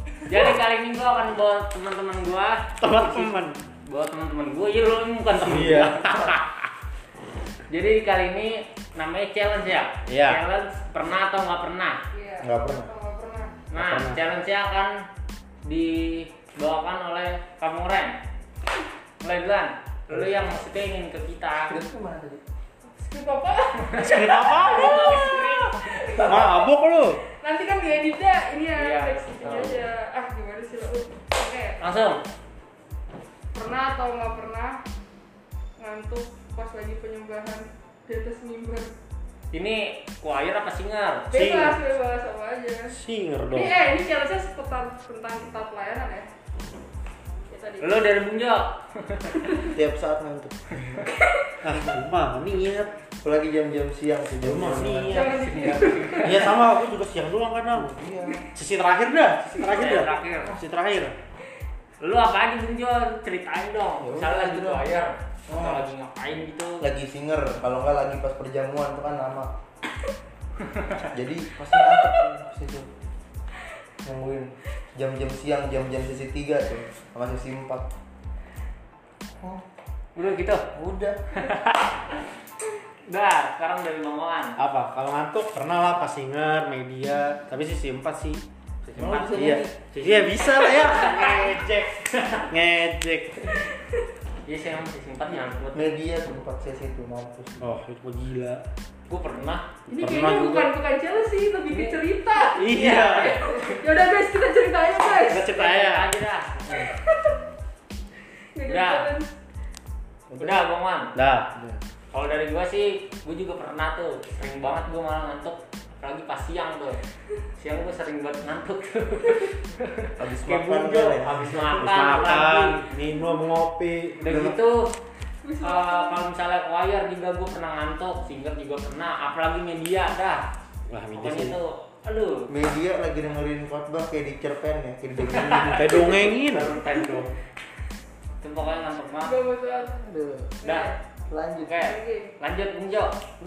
Jadi kali ini gua akan bawa teman-teman gua, teman-teman bawa teman-teman gua. Iya, lu bukan teman. Iya. gua. Jadi kali ini namanya challenge ya. Iya. Challenge pernah atau nggak pernah. Iya. Nggak pernah. Nggak pernah. Nah, pernah. challenge-nya akan dibawakan oleh kamu Ren. Mulai duluan. Lu yang maksudnya ingin ke kita. Skrip apa? skrip apa lu mabuk lu Nanti kan dieditnya ini ya, Iya, teks gitu betul. aja. Ah, gimana sih lo? Oke, Langsung. pernah atau nggak pernah ngantuk pas lagi penyembahan di atas mimbar? Ini choir apa singer? Sing. Bebas, bebas apa aja. singer Ini dong eh ini challenge-nya seputar tentang kita pelayanan ya. Ya tadi. Lu dari Bung Jo. tiap saat ngantuk ah cuma niat apalagi jam-jam siang sih jam Emang siang sih. Jangan ya. dikira. iya sama aku juga siang doang kadang iya sesi terakhir dah sesi terakhir ya? Terakhir. dah sesi terakhir Lu apa aja Bung Jo? Ceritain Ya dong. udah, Misalnya lagi gitu dong. choir Oh. atau lagi ngapain gitu. lagi singer kalau nggak lagi pas perjamuan tuh kan lama jadi pasti ngantuk tuh, pas itu nungguin jam-jam siang jam-jam sesi tiga tuh sama sesi empat oh, Udah gitu. udah Udah, sekarang dari Bang Oan. apa kalau ngantuk pernah lah pas singer media tapi sesi empat sih Emang bisa iya nyanyi? iya bisa lah ya ngejek ngejek Iya, saya masih simpan nyangkut. media tuh empat sesi tuh mampus oh itu mah gila Gua pernah. Ini Pernah kayaknya juga. bukan bukan challenge sih, lebih ke Ini- cerita. iya Ya udah guys, kita cerita aja guys. kita cerita ya Aja dah. Nggak jadi Udah. challenge. Udah, Bang Oan. dah udah Kalau dari gua sih, gua juga pernah tuh. Sering banget gua malah ngantuk. Apalagi pas siang tuh. Siang gua sering banget ngantuk. habis Kayak makan Bung Jo, kan ya habis makan. Habis makan lagi. minum ngopi Udah gitu eh, kalau misalnya choir juga gue pernah ngantuk, singer juga pernah, apalagi media dah. Wah, media Pokoknya sih. itu, aduh, media lagi dengerin khotbah kayak di cerpen ya kayak di Kayak dongengin. dong. itu pokoknya ngantuk banget. Gak masalah. Aduh, Dah, lanjut oke, Oke. lanjut Bung Jo.